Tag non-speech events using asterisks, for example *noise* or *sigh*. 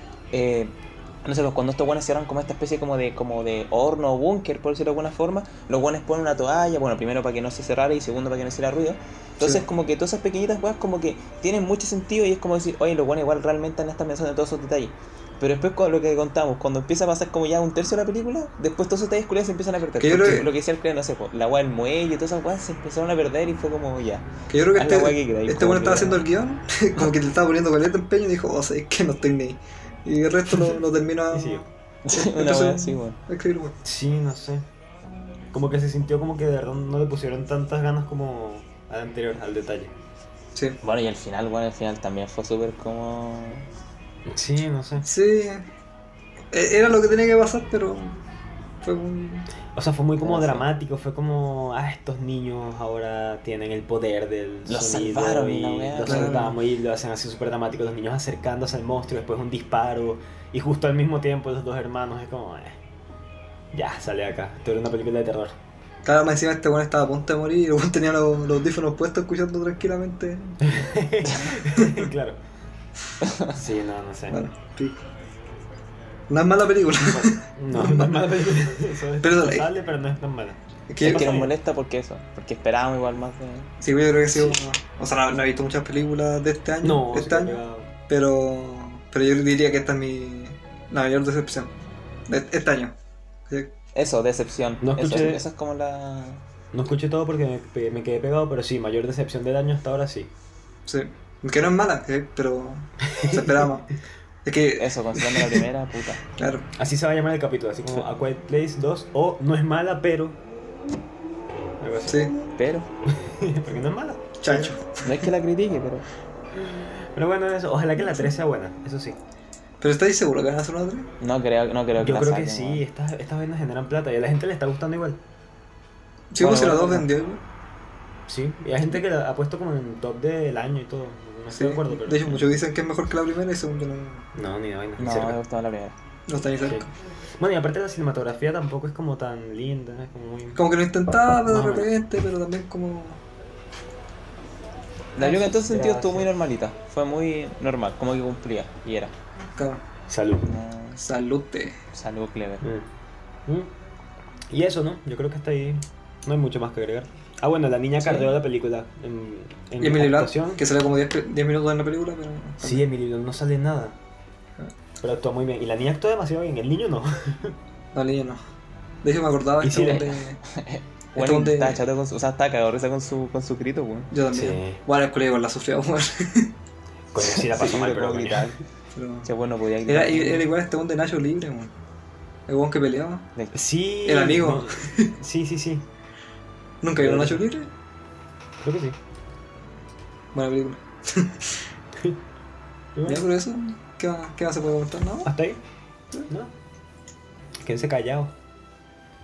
eh, no sé, pues, cuando estos guanes cierran como esta especie como de como de horno o búnker, por decirlo de alguna forma, los guanes ponen una toalla, bueno, primero para que no se cerrara y segundo para que no hiciera ruido. Entonces, Sí. como que todas esas pequeñitas weas, como que tienen mucho sentido y es como decir, oye, los guanes igual realmente han estado pensando en todos esos detalles. Pero después, con lo que contamos, cuando empieza a pasar como ya un tercio de la película, después todos esos detalles culiados se empiezan a perder. Que yo Porque creo- Lo que decía el clan, no sé, po, la weá del muelle y todas esas weas se empezaron a perder y fue como ya. Que yo creo que Haz la weá que este, queráis, este bueno estaba haciendo culiao. el guión, *laughs* como que le estaba poniendo coleta empeño y dijo, oh, sé que no estoy ni ahí. Y el resto lo, lo termina *laughs* Y siguió. *laughs* Una Entonces- wea así, weón. a escribir, weón. Sí, no sé. Como que se sintió como que de verdad no le pusieron tantas ganas como al anterior, al detalle. Sí. Bueno, y al final, bueno, al final también fue súper como. Sí, no sé. Sí. E- Era lo que tenía que pasar, pero fue un... O sea, fue muy como No sé. dramático, fue como, ah, estos niños ahora tienen el poder del Los sonido salvaron y y la weá, los claro. salvamos y lo hacen así súper dramático, los niños acercándose al monstruo, después un disparo y justo al mismo tiempo los dos hermanos, es como, eh, ya, sale de acá, esto era una película de terror. *laughs* Claro, más encima este bueno estaba a punto de morir y el weón tenía los, los audífonos puestos escuchando tranquilamente. claro. Sí, no, no sé. Bueno, sí. No es mala película. No, no es mala película. Eso es Pero dale. pasable, pero no es tan mala. Es Es que, que pasa nos bien. molesta porque eso, porque esperábamos igual más de. sí, yo creo que sí. O sea, no, no he visto muchas películas de este año. No, este año. Pero, pero yo diría que esta es mi la mayor decepción de este año. Sí. Eso, decepción. No eso, escuché- eso es como la. no escuché todo porque me, pe- me quedé pegado, pero sí, mayor decepción del año hasta ahora sí. sí. Que no es mala, sí, pero se esperaba *laughs* más. Es que, Eso, considerando la primera, puta. claro, Así se va a llamar el capítulo, así como A Quiet Place 2 o No es mala, pero. Algo así. *laughs* sí, Pero, porque no es mala. chancho. no es que la critique, pero. Pero bueno, eso, ojalá que la 3 sea buena, eso sí. ¿Pero estáis seguro que van a hacer una 3? No creo, no creo que Yo la creo que saquen, sí, weón. estas, estas vainas generan plata y a la gente le está gustando igual. Sí, pues si la Bueno, 2 bueno. vendió igual. Sí, y hay gente que la ha puesto como en top del año y todo. No Sí. estoy de acuerdo, pero. De hecho, muchos dicen que es mejor que la primera y según yo no, No, ni de vaina. ni No, cerca. me gustó la primera. no está ni cerca. Sí. Bueno, y aparte la cinematografía tampoco es como tan linda, es como muy... Como que lo intentaba de Más o menos. repente, pero también como... La película en todo sentido estuvo muy Gracias. normalita, fue muy normal, como que cumplía y era. Claro. Salud. No- Salute. Salud, Clever. Mm. Mm. Y eso, ¿no? Yo creo que hasta ahí no hay mucho más que agregar. Ah, bueno, la niña Sí. cardeó la película en, en Y Emily Blunt, actuación. que sale como 10 pe- 10 minutos en la película, pero. Sí, Emily Blunt no sale nada. Ah. Pero actúa muy bien. Y la niña actúa demasiado bien, el niño no. *laughs* No, niño, no. De hecho, me acordaba Y este sí, weón le- *laughs* de- Bueno, donde- está chato con su. O sea, está cagado de risa con su, con su grito, weón. Yo también. Sí. Bueno, el colega igual la sufrió, weón. *laughs* Coño, sí la pasó Sí, mal, le pero puedo coño. gritar. Pero- Che, bueno, podía Era, gritar. era igual este weón de Nacho Libre, weón. El weón que peleaba. Sí. El amigo. no. Sí, sí, sí. ¿Nunca vieron Nacho Libre? Creo que sí. Buena película. Y bueno, Ya, por eso, ¿qué más, qué más se puede contar? ¿No? Ah. ¿Hasta ahí? ¿No? Quédense callados.